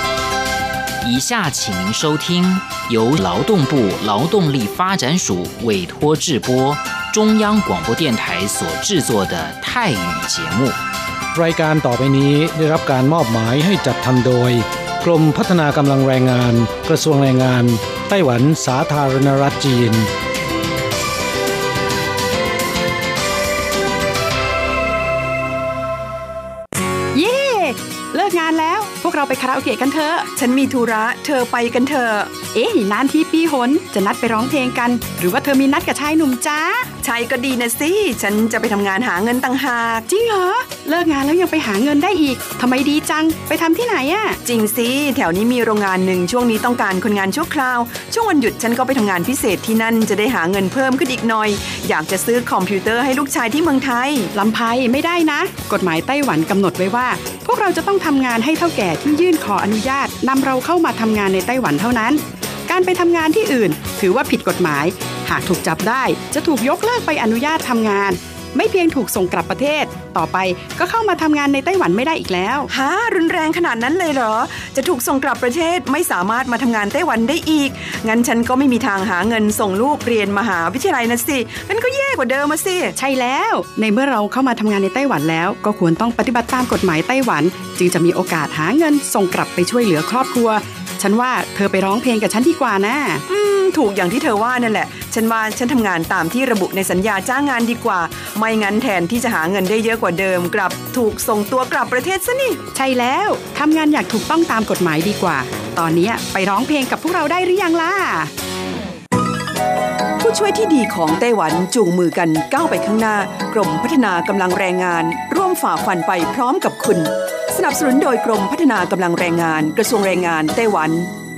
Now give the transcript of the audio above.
以下请您收听由劳动部劳动力发展署委托制播，中央广播电台所制作的泰语节目。รายการต่อไปนี้ได้รับการมอบหมายให้จัดทำโดย กรมพัฒนากำลังแรงงาน กระทรวงแรงงาน ไต้หวันสาธารณรัฐจีน เราไปคาราโอเกะกันเถอะ ฉันมีธุระ เธอไปกันเถอะ เอ๊ะนานที่ปีหนจะนัดไปร้องเพลงกัน หรือว่าเธอมีนัดกับชายหนุ่มจ้าใช่ก็ดีนะสิ ฉันจะไปทำงานหาเงินต่างหาก จริงเหรอ เลิกงานแล้วยังไปหาเงินได้อีกทำไมดีจัง ไปทำที่ไหนอะจริงสิ แถวนี้มีโรงงานหนึ่งช่วงนี้ต้องการคนงานชั่วคราว ช่วงวันหยุดฉันก็ไปทำงานพิเศษที่นั่นจะได้หาเงินเพิ่มขึ้นอีกหน่อย อยากจะซื้อคอมพิวเตอร์ให้ลูกชายที่เมืองไทยลำไพไม่ได้นะ กฎหมายไต้หวันกำหนดไว้ว่า พวกเราจะต้องทำงานให้เท่าแก่ที่ยื่นขออนุญาตนำเราเข้ามาทำงานในไต้หวันเท่านั้น การไปทำงานที่อื่น ถือว่าผิดกฎหมาย หากถูกจับได้จะถูกยกเลิกไปอนุญาตทำงาน ไม่เพียงถูกส่งกลับประเทศ ต่อไปก็เข้ามาทำงานในไต้หวันไม่ได้อีกแล้วฮะรุนแรงขนาดนั้นเลยเหรอ จะถูกส่งกลับประเทศไม่สามารถมาทำงานไต้หวันได้อีก งั้นฉันก็ไม่มีทางหาเงินส่งลูกเรียนมหาวิทยาลัยนะสิงั้นก็แย่กว่าเดิมมาสิ ใช่แล้ว ในเมื่อเราเข้ามาทำงานในไต้หวันแล้ว ก็ควรต้องปฏิบัติตามกฎหมายไต้หวัน จึงจะมีโอกาสหาเงินส่งกลับไปช่วยเหลือครอบครัว ฉันว่าเธอไปร้องเพลงกับฉันดีกว่านะอืมถูกอย่างที่เธอว่านั่นแหละ ฉันว่าฉันทำงานตามที่ระบุในสัญญาจ้างงานดีกว่า ไม่งั้นแทนที่จะหาเงินได้เยอะกว่าเดิม กลับถูกส่งตัวกลับประเทศซะนี่ ใช่แล้วทำงานอยากถูกต้องตามกฎหมายดีกว่า ตอนนี้ไปร้องเพลงกับพวกเราได้หรือยังล่ะผู้ช่วยที่ดีของไต้หวันจูงมือกันก้าวไปข้างหน้า กรมพัฒนากำลังแรงงาน ร่วมฝ่าฟันไปพร้อมกับคุณ สนับสนุนโดยกรมพัฒนากำลังแรงงานกระทรวงแรงงานไต้หวัน